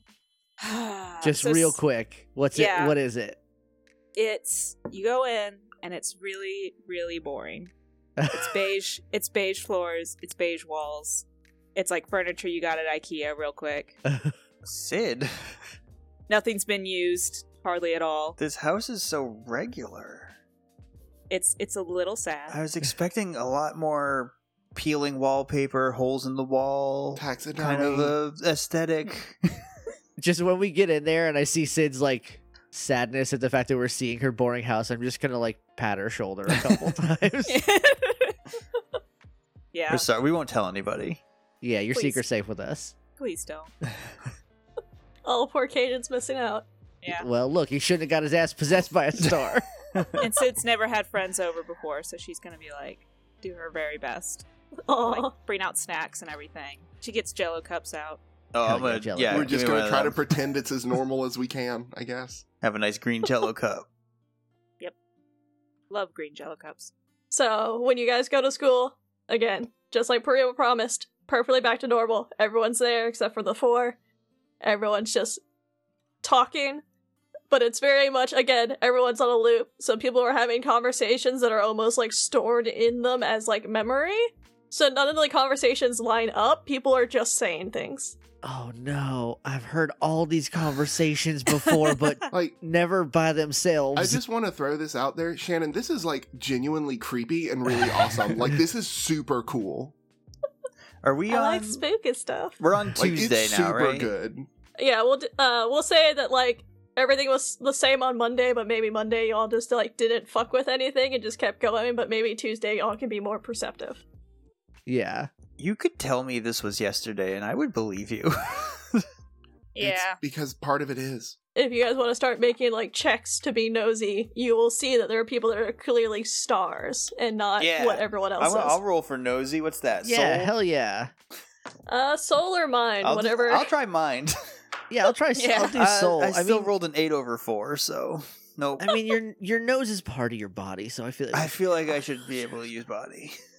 Just Uh, So real s- quick. What's yeah. it? What is it? It's you go in and it's really really boring. It's beige. It's beige floors. It's beige walls. It's like furniture you got at IKEA real quick. Sid, Nothing's been used hardly at all. this house is so regular. It's it's a little I sad. was expecting a lot more peeling wallpaper, holes in the wall, Taxidermy. kind of a aesthetic. just when we get in there and I see Sid's like sadness at the fact that we're seeing her boring house, I'm just gonna like pat her shoulder a couple times. yeah, We're sorry, we won't tell anybody. Yeah, your Please. secret's safe with us. please don't. Oh, poor Caden's missing out. Yeah. Well, look, he shouldn't have got his ass possessed by a star. And Sid's never had friends over before, so she's gonna be like, do her very best, Oh, like bring out snacks and everything. She gets Jello cups out. Oh, Hell I'm gonna, yeah, Jello. yeah, We're give just me going one to of try to those. pretend it's as normal as we can, I guess. have a nice green Jello cup. Love green Jello cups. So when you guys go to school, again, just like Priya promised, perfectly back to normal. Everyone's there except for the four. Everyone's just talking. But it's very much again, everyone's on a loop. So people are having conversations that are almost like stored in them as like memory. So none of the conversations line up. People are just saying things. oh no, I've heard all these conversations before, but Like, never by themselves. I just want to throw this out there, Shannon. This is like genuinely creepy and really awesome. like, this is super cool. Are we I on? like spooky stuff. we're on Like, Tuesday it's now, super right? good. Yeah, we'll d- uh we'll say that like everything was the same on Monday, but maybe Monday y'all just like didn't fuck with anything and just kept going, but maybe Tuesday y'all can be more perceptive. yeah. You could tell me this was yesterday, and I would believe you. It's because part of it is. if you guys want to start making like checks to be nosy, you will see that there are people that are clearly stars and not Yeah. what everyone I else want, I'll is. roll for nosy. What's that? Yeah, Soul? hell yeah. uh, solar mine, I'll, whatever. I'll try mind. Yeah, I'll try. Yeah. I'll do Uh, soul. I, I, still mean, rolled an eight over four, so nope. I mean, your your nose is part of your body, so I feel I like feel like I should be able to use body.